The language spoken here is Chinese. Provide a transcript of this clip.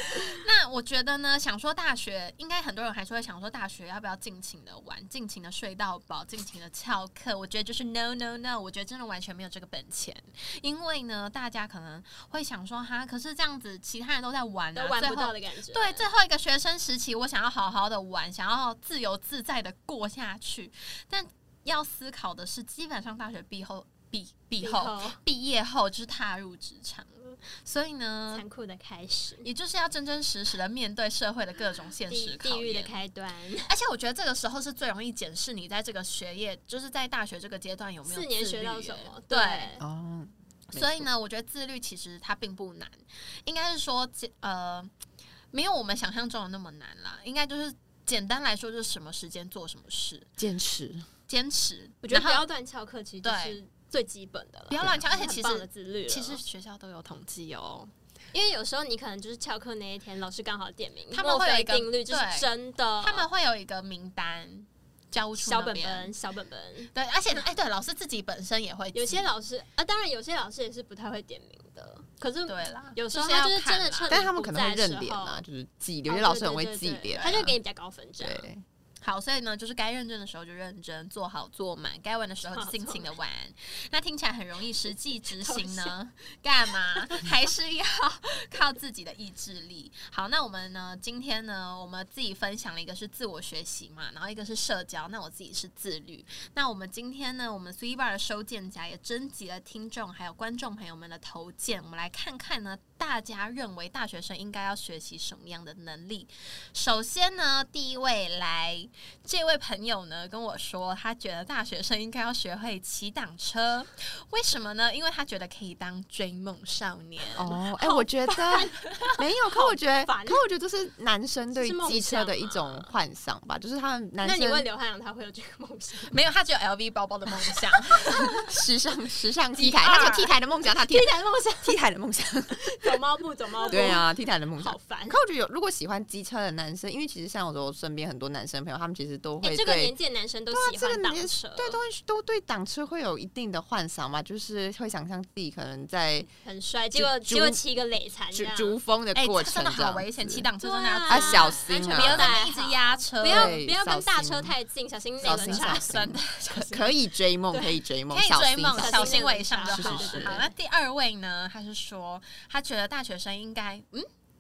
那我觉得呢，想说大学，应该很多人还是会想说大学要不要尽情的玩，尽情的睡到饱，尽情的翘课。我觉得就是 no no no，我觉得真的完全没有这个本钱，因为呢，大家可能会想说哈，可是这样子其他人都在玩都啊，玩最不后到的感觉。对，最后一个学生时期，我想要好好的玩，想要自由自在的过下去。但要思考的是，基本上大学毕后毕毕后毕业后就是踏入职场了，所以呢，残酷的开始，也就是要真真实实的面对社会的各种现地实地狱的考验开端。而且我觉得这个时候是最容易检视你在这个学业，就是在大学这个阶段有没有四年自律学到耶什么？对。哦，所以呢，我觉得自律其实它并不难，应该是说，呃，没有我们想象中的那么难啦。应该就是简单来说，就是什么时间做什么事，坚持，坚持。我觉得不然后要乱翘课，其实就是最基本的了不。要乱讲，而且很其棒的实自律了，其实学校都有统计哦，因为有时候你可能就是翘课那一天，老师刚好点名，他们会有一个墨菲定律，就是对真的。他们会有一个名单教务处哦小那本边本，小本本。对，而且哎，对，老师自己本身也会有记些老师啊，当然有些老师也是不太会点名的，可是对啦，有时候就是他要就是看真的啦趁但你他们不可能会在的认时 脸啊，候，就是记，有些老师很会哦哦对对记对对脸啊，他就给你比较高分这样。对，好，所以呢，就是该认真的时候就认真，做好做满，该玩的时候就尽情的玩。那听起来很容易，实际执行呢，干嘛？ 还是要靠自己的意志力。好，那我们呢，今天呢，我们自己分享了一个是自我学习嘛，然后一个是社交，那我自己是自律。那我们今天呢，我们 Three Bar 的收件夹也征集了听众还有观众朋友们的投件，我们来看看呢，大家认为大学生应该要学习什么样的能力？首先呢，第一位来这位朋友呢跟我说，他觉得大学生应该要学会骑挡车，为什么呢？因为他觉得可以当追梦少年。 哦，哎、我觉得没有，可我觉得，烦可我觉得这是男生对这是梦机车的想一种啊幻想吧，就是他们男那你问生刘汉阳，他会有这个梦 想？没有，他只有 LV 包包的梦想。时尚时尚 T 踢台，他二有 T 台的梦想，他 T 听起来梦想， T 台的梦想，走猫步，走猫步，啊对，啊，T 台的梦想好。烦。可我觉得有，如果喜欢机车的男生，因为其实像我说，我身边很多男生朋友，他们其实都哎，会这个对年纪的男生都对啊喜这个欢挡年纪车，对都会都对挡车会有一定的幻想嘛，就是会想象自己可能在很帅，结果竹结果骑个累残这逐样，啊逐风的哎、过这程，真的好危险，骑。挡车真的要对注啊意啊，小心安全啊！不要在带那边一直压车，不要对不要跟小大车心太近，小心内小轮心差小。真心的，可可以追梦，可以追梦，可以小追心梦，小小心心为上就是好。是是好，那第二位呢？他是说，他觉得大学生应该，嗯，